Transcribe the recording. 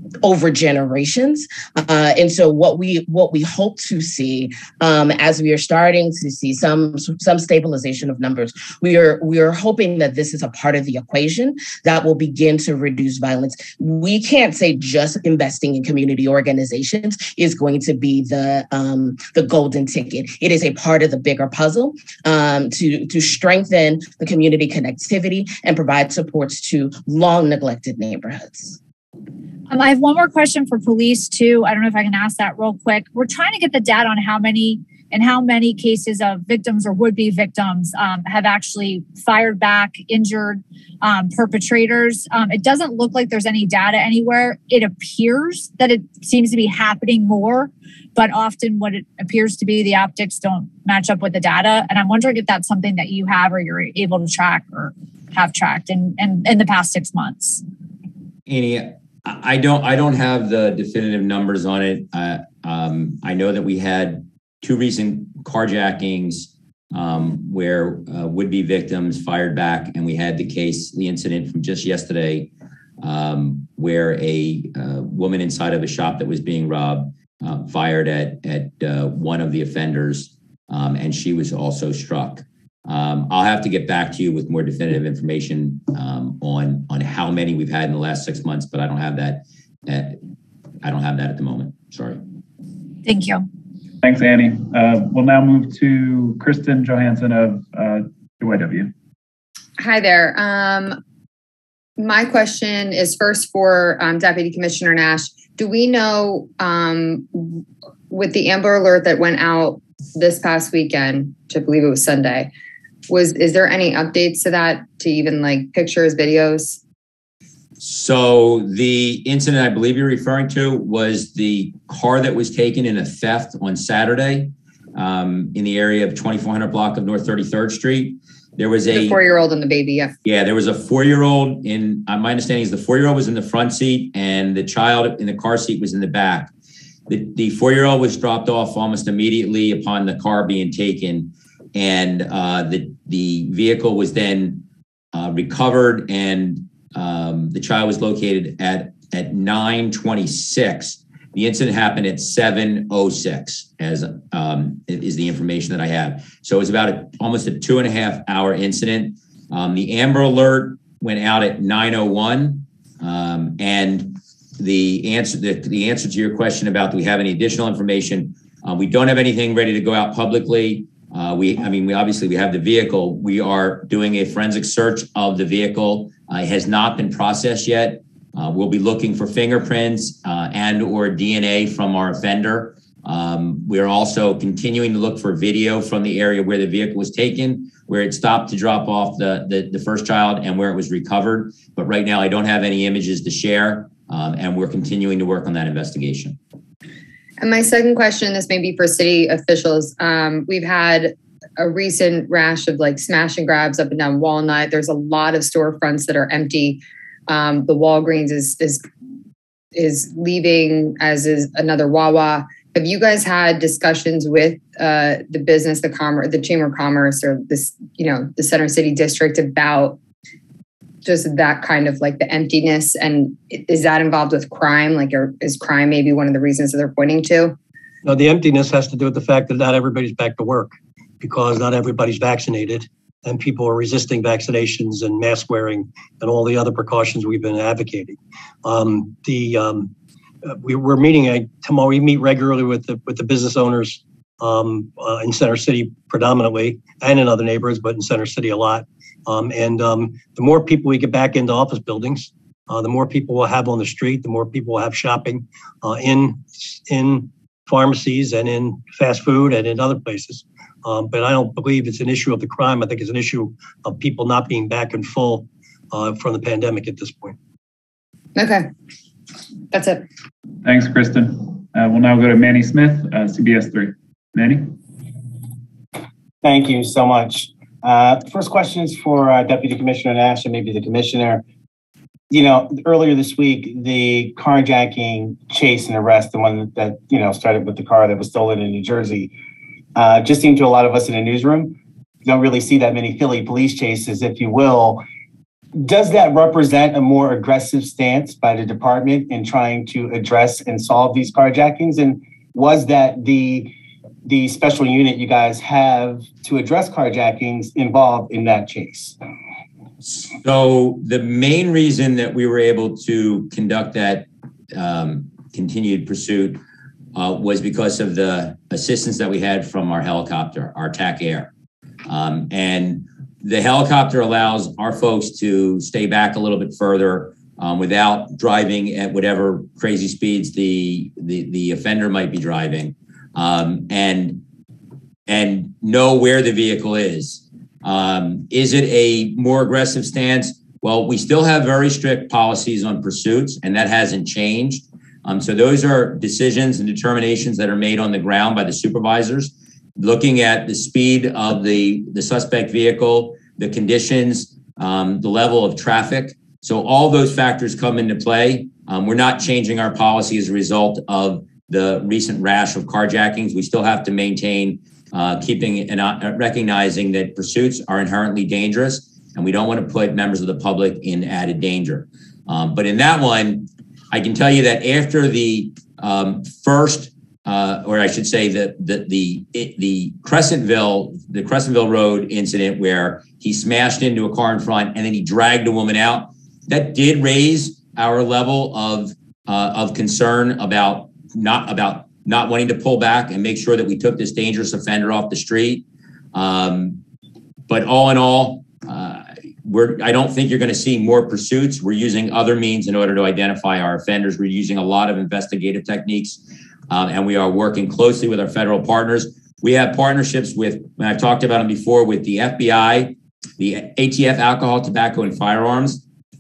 over generations. Uh, and so what we what we hope to see um, as we are starting to see some some stabilization of numbers we are we are hoping that this is a part of the equation that will begin to reduce violence. We can't say just investing in community organizations is going to be the um, the golden ticket. It is a part of the bigger puzzle um, to to strengthen the community connectivity and provide supports to long neglected neighborhoods um, I have one more question for police too. I don't know if I can ask that real quick. We're trying to get the data on how many and how many cases of victims or would-be victims um, have actually fired back injured um, perpetrators. Um, it doesn't look like there's any data anywhere. It appears that it seems to be happening more, but often what it appears to be, the optics don't match up with the data. And I'm wondering if that's something that you have or you're able to track or have tracked in, in, in the past six months. Annie, I don't I don't have the definitive numbers on it. Uh, um, I know that we had two recent carjackings um, where uh, would-be victims fired back, and we had the case, the incident from just yesterday, um, where a uh, woman inside of a shop that was being robbed uh, fired at at uh, one of the offenders, um, and she was also struck. Um, I'll have to get back to you with more definitive information um, on on how many we've had in the last six months, but I don't have that. At, I don't have that at the moment. Sorry. Thank you. Thanks, Annie. Uh, we'll now move to Kristen Johansson of uh, KYW. Hi there. Um, my question is first for um, Deputy Commissioner Naish. Do we know um, with the Amber Alert that went out this past weekend, which I believe it was Sunday, was is there any updates to that to even like pictures videos? So the incident i believe you're referring to was the car that was taken in a theft on saturday um, in the area of 2400 block of north 33rd street. There was a the four-year-old and the baby yeah. Yeah there was a four-year-old in uh, my understanding is the four-year-old was in the front seat and the child in the car seat was in the back. The, the four-year-old was dropped off almost immediately upon the car being taken and uh, the the vehicle was then uh, recovered, and um, the child was located at at 9:26. The incident happened at 7:06, as um, is the information that I have. So it was about a, almost a two and a half hour incident. Um, the Amber Alert went out at 9:01, um, and the answer the, the answer to your question about do we have any additional information? Uh, we don't have anything ready to go out publicly. Uh, we, I mean, we obviously we have the vehicle. We are doing a forensic search of the vehicle. Uh, it has not been processed yet. Uh, we'll be looking for fingerprints uh, and or DNA from our offender. Um, we're also continuing to look for video from the area where the vehicle was taken, where it stopped to drop off the, the, the first child and where it was recovered. But right now, I don't have any images to share, um, and we're continuing to work on that investigation. And my second question, this may be for city officials. Um, we've had a recent rash of like smash and grabs up and down Walnut. There's a lot of storefronts that are empty. Um, the Walgreens is is is leaving, as is another Wawa. Have you guys had discussions with uh, the business, the commerce, the Chamber of Commerce, or this, you know, the Center City District about just that kind of like the emptiness and is that involved with crime? Like is crime maybe one of the reasons that they're pointing to? No the emptiness has to do with the fact that not everybody's back to work because not everybody's vaccinated and people are resisting vaccinations and mask wearing and all the other precautions we've been advocating. Um, the um, uh, we, are meeting uh, tomorrow we meet regularly with the with the business owners um, uh, in center city predominantly and in other neighborhoods but in center city a lot um, and um, the more people we get back into office buildings, uh, the more people we'll have on the street, the more people will have shopping uh, in in pharmacies and in fast food and in other places. Um, but I don't believe it's an issue of the crime. I think it's an issue of people not being back in full uh, from the pandemic at this point. Okay, that's it. Thanks, Kristen. Uh, we'll now go to Manny Smith, uh, CBS 3. Manny? Thank you so much. Uh, first question is for uh, Deputy Commissioner Naish and maybe the Commissioner. You know, earlier this week, the carjacking chase and arrest, the one that, you know, started with the car that was stolen in New Jersey, uh, just seemed to a lot of us in the newsroom don't really see that many Philly police chases, if you will. Does that represent a more aggressive stance by the department in trying to address and solve these carjackings? And was that the the special unit you guys have to address carjackings involved in that chase? So the main reason that we were able to conduct that um, continued pursuit uh, was because of the assistance that we had from our helicopter, our TAC Air. Um, and the helicopter allows our folks to stay back a little bit further um, without driving at whatever crazy speeds the the, the offender might be driving, um, and and know where the vehicle is. Um, is it a more aggressive stance? Well, we still have very strict policies on pursuits, and that hasn't changed. Um, so those are decisions and determinations that are made on the ground by the supervisors, looking at the speed of the, the suspect vehicle, the conditions, um, the level of traffic. So all those factors come into play. Um, we're not changing our policy as a result of the recent rash of carjackings. We still have to maintain uh, keeping and uh, recognizing that pursuits are inherently dangerous, and we don't want to put members of the public in added danger. Um, but in that one, I can tell you that after the um, first, uh, or I should say, the the the it, the Crescentville the Crescentville Road incident where he smashed into a car in front and then he dragged a woman out. That did raise our level of uh, of concern about not about not wanting to pull back and make sure that we took this dangerous offender off the street. Um, but all in all, uh, we're, I don't think you're going to see more pursuits. We're using other means in order to identify our offenders. We're using a lot of investigative techniques, um, and we are working closely with our federal partners. We have partnerships with, and I've talked about them before, with the FBI, the ATF Alcohol, Tobacco, and Firearms.